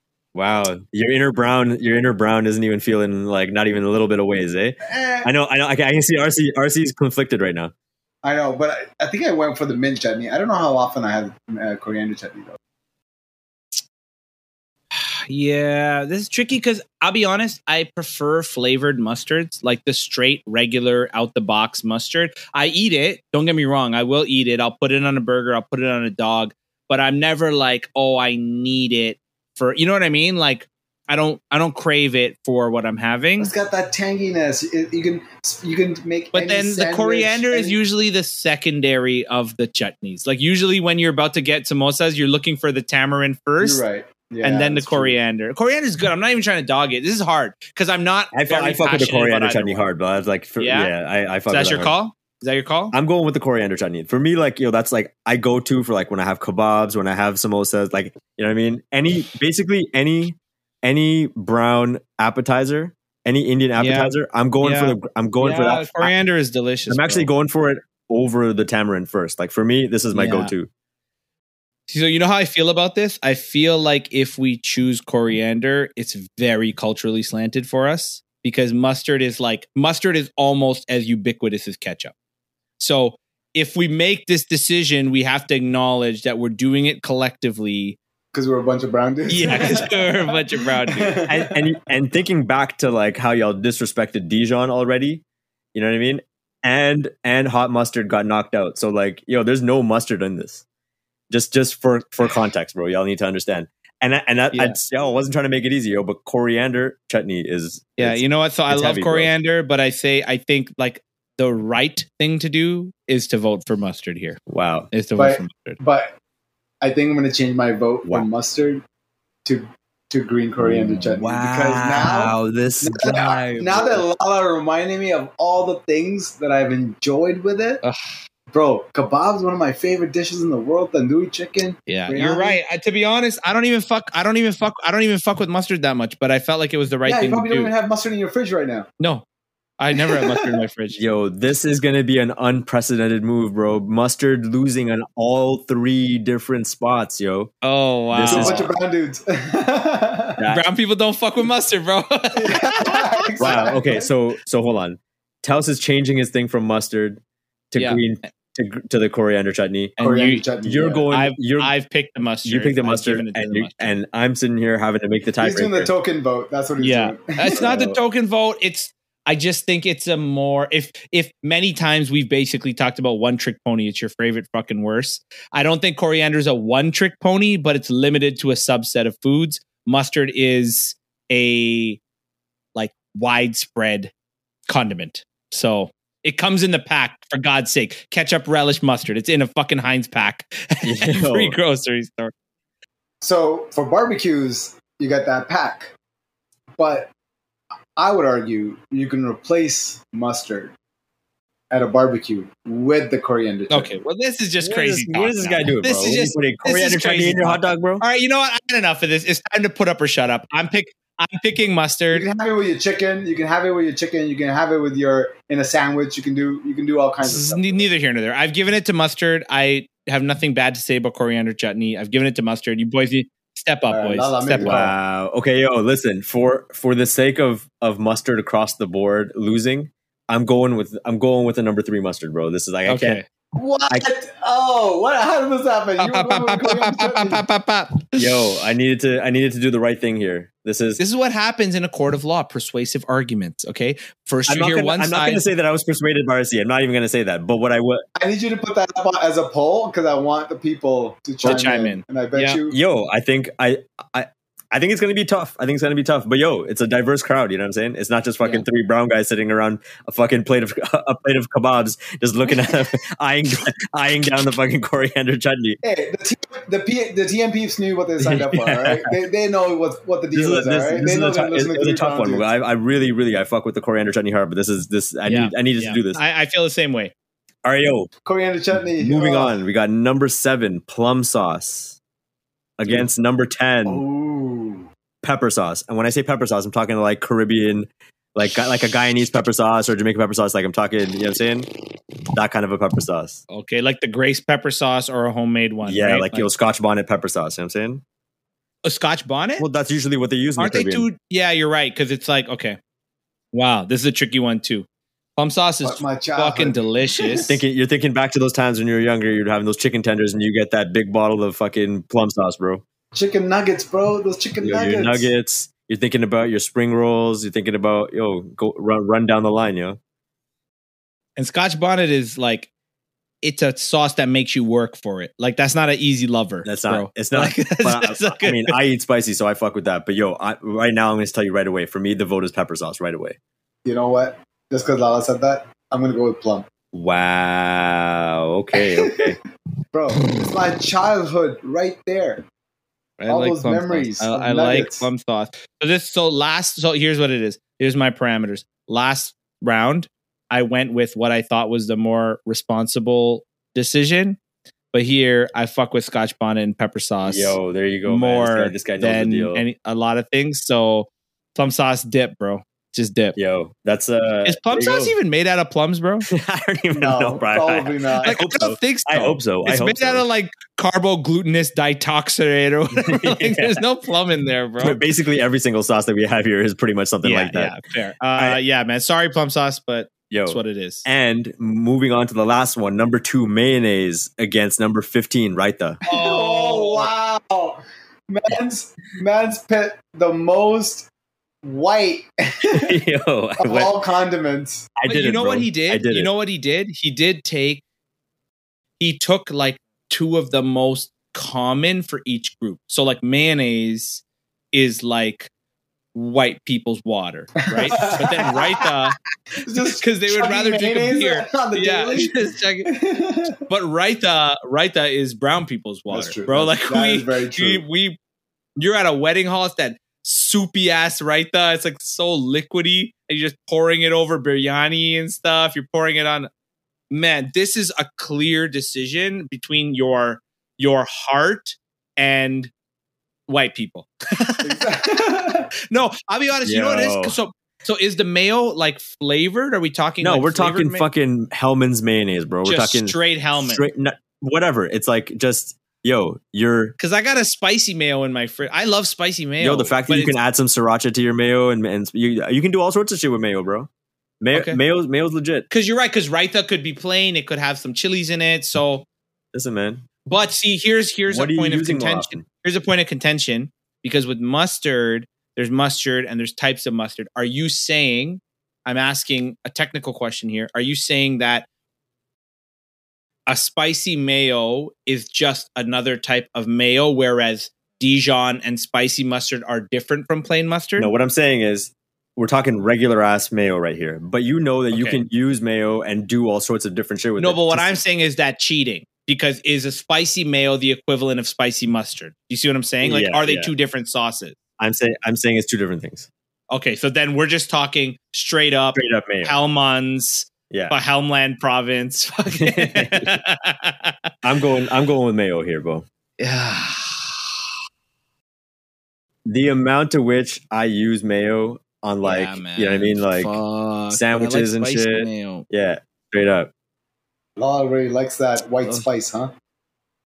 wow. Your inner brown, your inner brown isn't even feeling like not even a little bit of ways, eh? eh, I know, I know. I can, I can see RC. RC is conflicted right now. I know, but I, I think I went for the mint chutney. I don't know how often I have uh, coriander chutney though. Yeah, this is tricky because I'll be honest, I prefer flavored mustards, like the straight, regular, out the box mustard. I eat it. Don't get me wrong, I will eat it. I'll put it on a burger, I'll put it on a dog, but I'm never like, oh, I need it for you know what I mean? Like I don't I don't crave it for what I'm having. It's got that tanginess. It- you can you can make. But any then the coriander is usually the secondary of the chutneys. Like usually when you're about to get samosas, you're looking for the tamarind first. You're right. Yeah, and then the that's coriander. Coriander is good. I'm not even trying to dog it. This is hard because I'm not. I, I fuck with the coriander chutney one. hard, but I was like, for, yeah? Yeah? I, I fuck Is that your hard. call? Is that your call? I'm going with the coriander chutney. For me, like, yo, that's like I go to for like when I have kebabs, when I have samosas, like, you know what I mean? Any basically any any brown appetizer, any Indian Yeah. appetizer, I'm going for the I'm going for Yeah, that. Coriander is delicious. I'm actually bro. going for it over the tamarind first. Like for me, this is my Yeah. go-to. So you know how I feel about this? I feel like if we choose coriander, it's very culturally slanted for us because mustard is like mustard is almost as ubiquitous as ketchup. So if we make this decision, we have to acknowledge that we're doing it collectively. because we're a bunch of brown dudes. Yeah, because we're a bunch of brown dudes. And, and and thinking back to like how y'all disrespected Dijon already, you know what I mean? And and hot mustard got knocked out. So like, yo, there's no mustard in this. Just just for for context, bro. Y'all need to understand. And I- and that, Yeah. I, yo, I wasn't trying to make it easy, yo, but coriander chutney is Yeah, you know what? So I love heavy, bro. coriander, but I say I think like the right thing to do is to vote for mustard here. wow. Is to But- vote for mustard. But I think I'm going to change my vote Wow. from mustard to to green coriander chutney because now this now that, now that Lala reminded me of all the things that I've enjoyed with it, Ugh. Bro. Kebab's one of my favorite dishes in the world. Tandoori chicken. Yeah, Biryani? you're right. I, to be honest, I don't even fuck. I don't even fuck. I don't even fuck with mustard that much. But I felt like it was the right yeah, you thing to probably don't do. even have mustard in your fridge right now. no, I never have mustard in my fridge. Yo, this is gonna be an unprecedented move, bro. Mustard losing on all three different spots, yo. Oh wow! This is a bunch of brown dudes. That- Brown people don't fuck with mustard, bro. wow. Okay, so so hold on. Taos is changing his thing from mustard to Yeah. green to, to the coriander chutney. and Coriander you, chutney. You're yeah. going. I've, you're I've picked the mustard. you picked the mustard, given it to and the mustard. and I'm sitting here having to make the He's doing the token vote. That's what he's yeah, doing. it's not the token vote. It's I just think it's a more if if many times we've basically talked about one trick pony. It's your favorite fucking worst. I don't think coriander is a one trick pony, but it's limited to a subset of foods. Mustard is a like widespread condiment. So it comes in the pack for God's sake. Ketchup, relish, mustard. It's in a fucking Heinz pack. at Yo. Every grocery store. So for barbecues, you got that pack. But I would argue you can replace mustard at a barbecue with the coriander. chutney. Okay, well this is just What crazy. is- What does this now. guy do, bro? This What is are you just putting this is coriander chutney crazy in your hot dog, bro? All right, you know what? I had enough of this. It's time to put up or shut up. I'm pick. I'm picking mustard. You can have it with your chicken. You can have it with your chicken. You can have it with your in a sandwich. You can do you can do all kinds of This is stuff. neither here nor there. I've given it to mustard. I have nothing bad to say about coriander chutney. I've given it to mustard. You boys, need step up, All right, boys. Lala, step up. Wow. Okay, yo, listen. For for the sake of of mustard across the board losing, I'm going with I'm going with the number three mustard, bro. This is like I can't. Okay. What? I- oh, what? How did this happen? You Pop, pop, pop, pop, pop, pop, pop, pop, pop. Yo, I needed to I needed to do the right thing here. This is. This is what happens in a court of law: persuasive arguments. Okay, first I'm you not, hear gonna, one I'm not gonna say that I was persuaded by RC. I'm not even gonna say that. But what I would, I need you to put that up as a poll because I want the people to chime, chime in. in. And I bet Yeah. you. yo, I think I I. I think it's gonna be tough. I think it's gonna be tough. But yo, it's a diverse crowd. You know what I'm saying? It's not just fucking Yeah. three brown guys sitting around a fucking plate of a plate of kebabs, just looking at them, eyeing eyeing down the fucking coriander chutney. Hey, the T, the, P, the TMPs knew what they signed up for. Yeah. All right, they, they know what what the This deal is, is. a, this, all right, this they is know a, tough, it's, listening it's a tough one. I. I really, really, I fuck with the coriander chutney hard, but this is this. I need, I needed Yeah. to do this. I, I feel the same way. All right, yo, Coriander chutney. moving oh. on. We got number seven, plum sauce, against number ten, Ooh. pepper sauce. And when I say pepper sauce, I'm talking like Caribbean, like like a Guyanese pepper sauce or Jamaican pepper sauce. Like I'm talking, you know what I'm saying? That kind of a pepper sauce. Okay, like the Grace pepper sauce or a homemade one. yeah, right? like, yo, Scotch bonnet pepper sauce. You know what I'm saying? a Scotch bonnet. Well, that's usually what they use. Aren't the they too? Yeah, you're right. Because it's like okay, wow, this is a tricky one too. Plum sauce is my fucking delicious. Thinking you're thinking back to those times when you were younger, you're having those chicken tenders and you get that big bottle of fucking plum sauce, bro. chicken nuggets, bro. Those chicken Yo, nuggets. your nuggets. You're thinking about your spring rolls. You're thinking about yo, go run run down the line, yo. and Scotch bonnet is like it's a sauce that makes you work for it. Like that's not an easy lover. That's not. bro. It's not. Like, that's- but I- that's not I, mean, I eat spicy, so I fuck with that. But yo, I, right now I'm going to tell you right away. For me, the vote is pepper sauce right away. You know what? Just because Lala said that, I'm gonna go with plum. Wow. Okay. Okay. Bro, it's my childhood right there. I all like those plum memories sauce. I, I like nuggets. plum sauce. So this so last so here's what it is. Here's my parameters. Last round, I went with what I thought was the more responsible decision. But here I fuck with Scotch bonnet and pepper sauce yo, there you go. more man. This guy, this guy knows than the deal. any a lot of things. So plum sauce dip, bro. Just dip. yo, that's uh. Is plum sauce go. even made out of plums, bro? I don't even No, know, Brian. probably not. I Like, I, hope don't so. think so. I hope so. I It's hope made so. out of like carboglutinous ditoxidate or whatever. Like, Yeah. There's no plum in there, bro. But basically, every single sauce that we have here is pretty much something yeah, like that. yeah, fair. Uh, I- yeah, man. Sorry, plum sauce, but Yo, that's what it is. and moving on to the last one, number two, mayonnaise against number fifteen, Raita. Oh wow, man's man's pit the most white yo, of went, all condiments. I did you know bro. what he I did? did you it. know what he did? He did take. He took like two of the most common for each group. So like mayonnaise is like white people's water, right? but then raita, Just because they would rather drink a mayonnaise beer. on the Yeah, daily. just but raita, raita is brown people's water, That's true. bro. That's- like that we, is very true. we, we, you're at a wedding hall. It's that soupy ass raita. It's like so liquidy, and you're just pouring it over biryani and stuff. You're pouring it on. Man, this is a clear decision between your your heart and white people. no, I'll be honest. You know what it So, so is the mayo like flavored? Are we talking? No, like, we're talking mayo? fucking Hellmann's mayonnaise, bro. We're just talking straight helmet. straight, no, whatever. It's like just yo, you're Because I got a spicy mayo in my fridge. I love spicy mayo. yo. The fact that you can add some sriracha to your mayo and and you you can do all sorts of shit with mayo, bro. Mayo, Okay. mayo's mayo's legit. Because you're right. Because raita could be plain. It could have some chilies in it. So, Listen, man. but see, here's here's what a point of contention. Here's a point of contention because with mustard, there's mustard and there's types of mustard. Are you saying? I'm asking a technical question here. Are you saying that a spicy mayo is just another type of mayo, whereas Dijon and spicy mustard are different from plain mustard? No, what I'm saying is we're talking regular ass mayo right here. But you know that you can use mayo and do all sorts of different shit with No, it. No, but what I'm saying is that cheating because is a spicy mayo the equivalent of spicy mustard? You see what I'm saying? Like, Yeah, are they yeah. two different sauces? I'm saying I'm saying it's two different things. Okay, so then we're just talking straight up Straight up mayo. Yeah. uh, Helmland province. I'm going I'm going with mayo here, bro. Yeah. The amount to which I use mayo on like Yeah, you know what I mean? Like Fuck, sandwiches but I and shit. mayo. yeah, straight up. Law really likes that white Ugh. spice, huh?